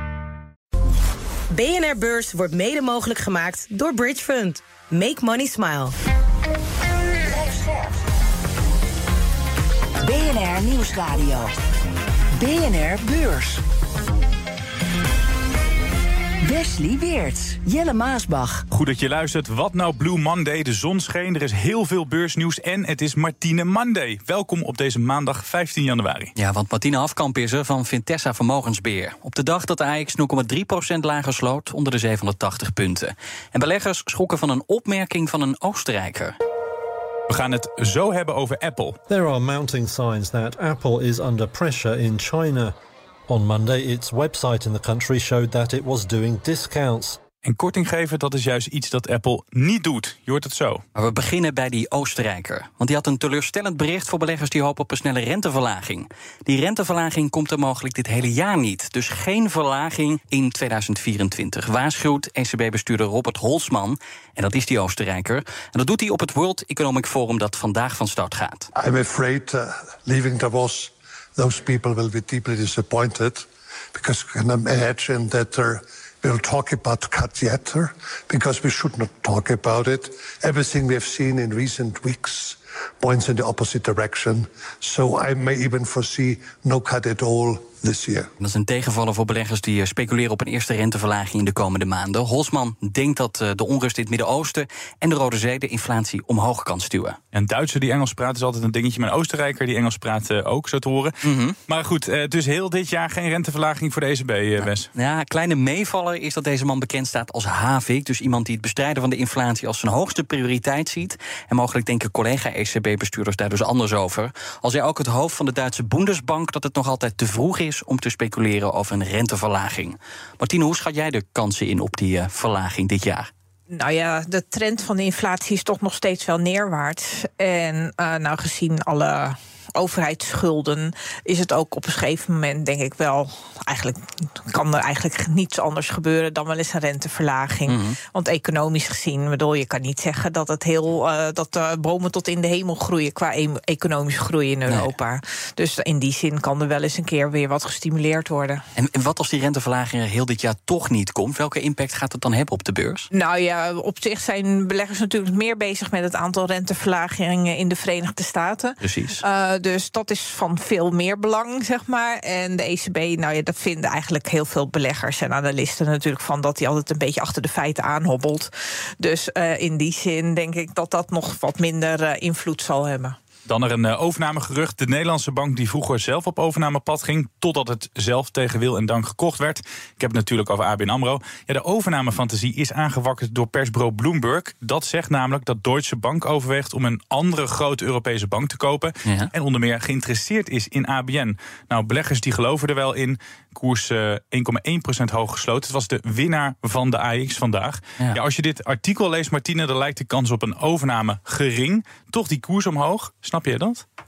BNR Beurs wordt mede mogelijk gemaakt door Bridge Fund. Make money smile. BNR Nieuwsradio. BNR Beurs. Wesley Weerts, Jelle Maasbach. Goed dat je luistert. Wat nou Blue Monday? De zon scheen, er is heel veel beursnieuws en het is Martine Monday. Welkom op deze maandag 15 januari. Ja, want Martine Afkamp is er van Vintessa Vermogensbeheer. Op de dag dat de AX 0,3% lager sloot, onder de 780 punten. En beleggers schrokken van een opmerking van een Oostenrijker. We gaan het zo hebben over Apple. There are mounting signs that Apple is under pressure in China. On Monday, its website in the country showed that it was doing discounts. En korting geven, dat is juist iets dat Apple niet doet. Je hoort het zo. Maar we beginnen bij die Oostenrijker. Want die had een teleurstellend bericht voor beleggers die hopen op een snelle renteverlaging. Die renteverlaging komt er mogelijk dit hele jaar niet. Dus geen verlaging in 2024. Waarschuwt ECB-bestuurder Robert Holzman. En dat is die Oostenrijker. En dat doet hij op het World Economic Forum dat vandaag van start gaat. I'm afraid uh, leaving Davos, those people will be deeply disappointed. Because I can imagine that We'll talk about cut yet, because we should not talk about it. Everything we have seen in recent weeks points in the opposite direction. So I may even foresee no cut at all this year. Dat is een tegenvaller voor beleggers die eh, speculeren op een eerste renteverlaging in de komende maanden. Holsman denkt dat eh, de onrust in het Midden-Oosten en de Rode Zee de inflatie omhoog kan stuwen. En Duitser die Engels praat is altijd een dingetje, maar een Oostenrijker die Engels praat eh, ook, zo te horen. Mhm. Maar goed, dus heel dit jaar geen renteverlaging voor de ECB, Wes. Ja, kleine meevaller is dat deze man bekend staat als Havik. Dus iemand die het bestrijden van de inflatie als zijn hoogste prioriteit ziet. En mogelijk denken collega-ECB-bestuurders daar dus anders over. Al zei ook het hoofd van de Duitse Bundesbank dat het nog altijd te vroeg is om te speculeren over een renteverlaging. Martine, hoe schat jij de kansen in op die eh, verlaging dit jaar? Nou ja, de trend van de inflatie is toch nog steeds wel neerwaarts. En uh, nou, gezien alle overheidsschulden is het ook op een gegeven moment, denk ik wel, eigenlijk kan er eigenlijk niets anders gebeuren dan wel eens een renteverlaging. Mhm. Want economisch gezien, bedoel, je kan niet zeggen dat het heel uh, dat de bomen tot in de hemel groeien qua e economische groei in Europa. Dus in die zin kan er wel eens een keer weer wat gestimuleerd worden. En, en wat als die renteverlaging er heel dit jaar toch niet komt? Welke impact gaat het dan hebben op de beurs? Nou ja, op zich zijn beleggers natuurlijk meer bezig met het aantal renteverlagingen in de Verenigde Staten. Precies. Uh, dus dat is van veel meer belang, zeg maar. En de ECB, nou ja, dat vinden eigenlijk heel veel beleggers en analisten natuurlijk van dat hij altijd een beetje achter de feiten aanhobbelt. Dus uh, in die zin denk ik dat dat nog wat minder uh, invloed zal hebben. Dan er een uh, overnamegerucht. De Nederlandse bank die vroeger zelf op overnamepad ging... totdat het zelf tegen wil en dank gekocht werd. Ik heb het natuurlijk over ABN AMRO. Ja, de overnamefantasie is aangewakkerd door persbureau Bloomberg. Dat zegt namelijk dat Deutsche Bank overweegt... om een andere grote Europese bank te kopen. Ja. En onder meer geïnteresseerd is in ABN. Nou, beleggers die geloven er wel in. Koers uh, 1,1% hoog gesloten. Het was de winnaar van de AX vandaag. Ja. Ja, als je dit artikel leest, Martine... dan lijkt de kans op een overname gering. Toch die koers omhoog. Snap je dat?